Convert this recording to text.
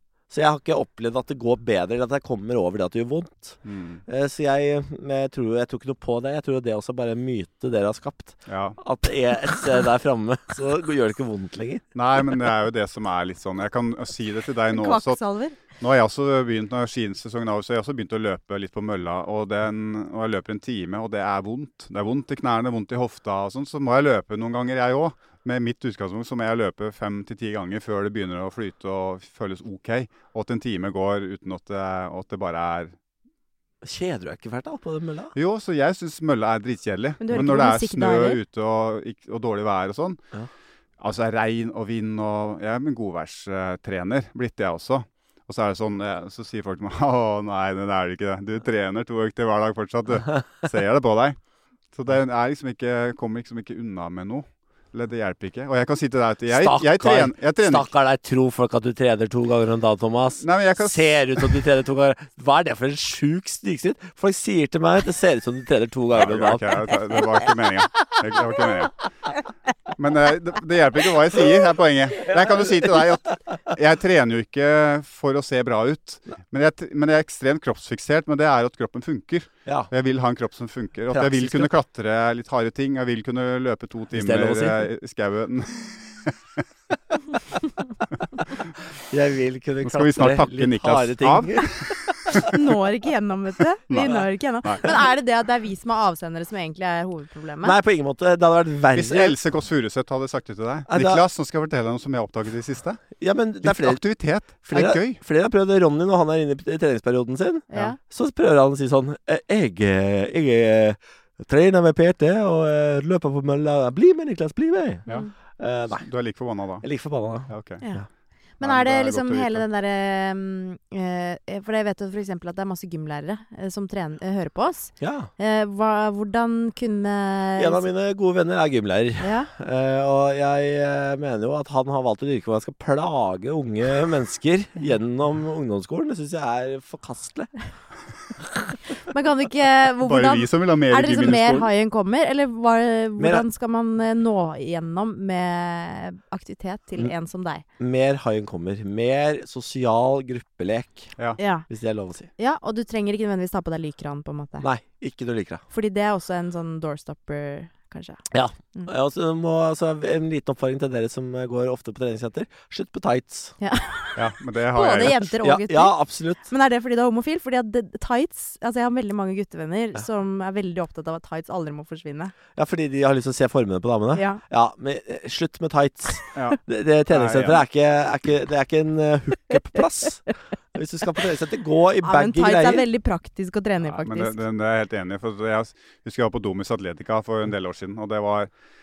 Så jeg har ikke opplevd at det går bedre, eller at jeg kommer over det at det gjør vondt. Mm. Eh, Så jeg, men jeg, tror, jeg tror ikke noe på det. Jeg tror det er også bare en myte dere har skapt. Ja. At det er et sted der framme, så gjør det ikke vondt lenger. Nei, men det er jo det som er litt sånn Jeg kan si det til deg nå også. at Kvakksalver. Nå har jeg også begynt, når skisesongen er over, så har jeg også begynt å løpe litt på mølla. Og, den, og jeg løper en time, og det er vondt. Det er vondt i knærne, vondt i hofta og sånn. Så må jeg løpe noen ganger, jeg òg. Med mitt utgangspunkt så må jeg løpe fem til ti ganger før det begynner å flyte og føles OK. Og at en time går uten at det, og at det bare er Kjeder du deg ikke fælt da, på den mølla? Jo, så jeg syns mølla er dritkjedelig. Men Men, du hører ikke når det på er musikk snø da, eller? ute og, ikk- og dårlig vær og sånn Ja. Altså regn og vind og Jeg er en godværstrener blitt, jeg også. Og så er det sånn, eh, så sier folk til meg Å nei, det er du ikke. det. Du trener to økter hver dag fortsatt, du. Ser jeg det på deg. Så det er liksom ikke, kommer liksom ikke unna med noe. Eller det hjelper ikke. Og jeg kan si til deg at jeg, jeg, trener, jeg trener stakkar deg, tror folk at du trener to ganger om dagen, Thomas. Nei, men jeg kan- Ser ut som du trener to ganger Hva er det for en sjuk snikskritt? Folk sier til meg at det ser ut som du trener to ganger om Ja, dagen. ok, det- det var ikke meninga. Det det var ikke meningen. Men eh, det, det hjelper ikke hva jeg sier, er poenget. Jeg kan jo si til deg at jeg trener jo ikke for å se bra ut. Men jeg, t- men jeg er ekstremt kroppsfiksert, men det er at kroppen funker. Ja. Jeg vil ha en kropp som funker. At jeg vil Praktisk kunne klatre litt harde ting. Jeg vil kunne løpe to det er timer lov å si. eh, i skauen. Jeg vil kunne Nå skal vi snart klatre takke litt Niklas harde ting. av. Når ikke gjennom, vet du. Vi Nei. når ikke gjennom. Nei. Men er det det at det er vi som er avsendere som egentlig er hovedproblemet? Nei, på ingen måte. Det hadde vært Hvis verre. Else Kåss Furuseth hadde sagt det til deg Ja, da- Niklas, nå skal jeg fortelle deg noe som jeg har oppdaget i det siste. Ja, men det er Litt flere, aktivitet er flere, gøy. flere har prøvd det. Ronny, når han er inne i treningsperioden sin, Ja. så prøver han å si sånn eh, Jeg, eh, jeg eh, trener med PT og eh, løper på mølla. Bli med, Niklas. Bli med. Ja. Eh, nei. Du er like forbanna da. Jeg er like forbanna da. Ja, ok. Ja. Men Nei, er det det er liksom godt å vite. hele den derre um, eh, For jeg vet jo f.eks. at det er masse gymlærere eh, som trener, eh, hører på oss. Ja. Eh, hva, hvordan kunne En av mine gode venner er gymlærer. Ja. Eh, og jeg eh, mener jo at han har valgt et yrke hvor han skal plage unge mennesker gjennom ungdomsskolen. Det syns jeg er forkastelig. Men kan du ikke hvor- Bare hvordan, vi som vil ha mer Er det gym liksom i mer skolen. haien kommer, eller hva, Mer- hvordan skal man eh, nå igjennom med aktivitet til Mm. en som deg? Mer haien kommer. Mer sosial gruppelek, Ja. hvis det er lov å si. ja, og du trenger ikke nødvendigvis ta på deg lykran, på en måte. Nei, ikke noe liker det. Fordi det er også en sånn doorstopper, kanskje. Ja. Mm. Og så må, så en liten oppfordring til dere som går ofte på treningssenter. Slutt på tights. Ja, men det har Både jeg. jenter og Ja, gutter. ja, absolutt. Men er det fordi du er homofil? Fordi at det, tights Altså Jeg har veldig mange guttevenner som er veldig opptatt av at tights aldri må forsvinne. Ja, fordi de har lyst til å se formene på damene. Ja. Ja, men eh, slutt med tights. Ja. Det, det treningssenteret Nei, er ikke, er ikke, det er ikke en eh, hookup-plass. Hvis du skal på treningssenter, gå i ja, men baggy tights er greier. veldig praktisk å trene i, Ja, men det, faktisk. det, det er jeg helt enig i. For jeg husker jeg var på Domus Atletica for en del år siden. Og det var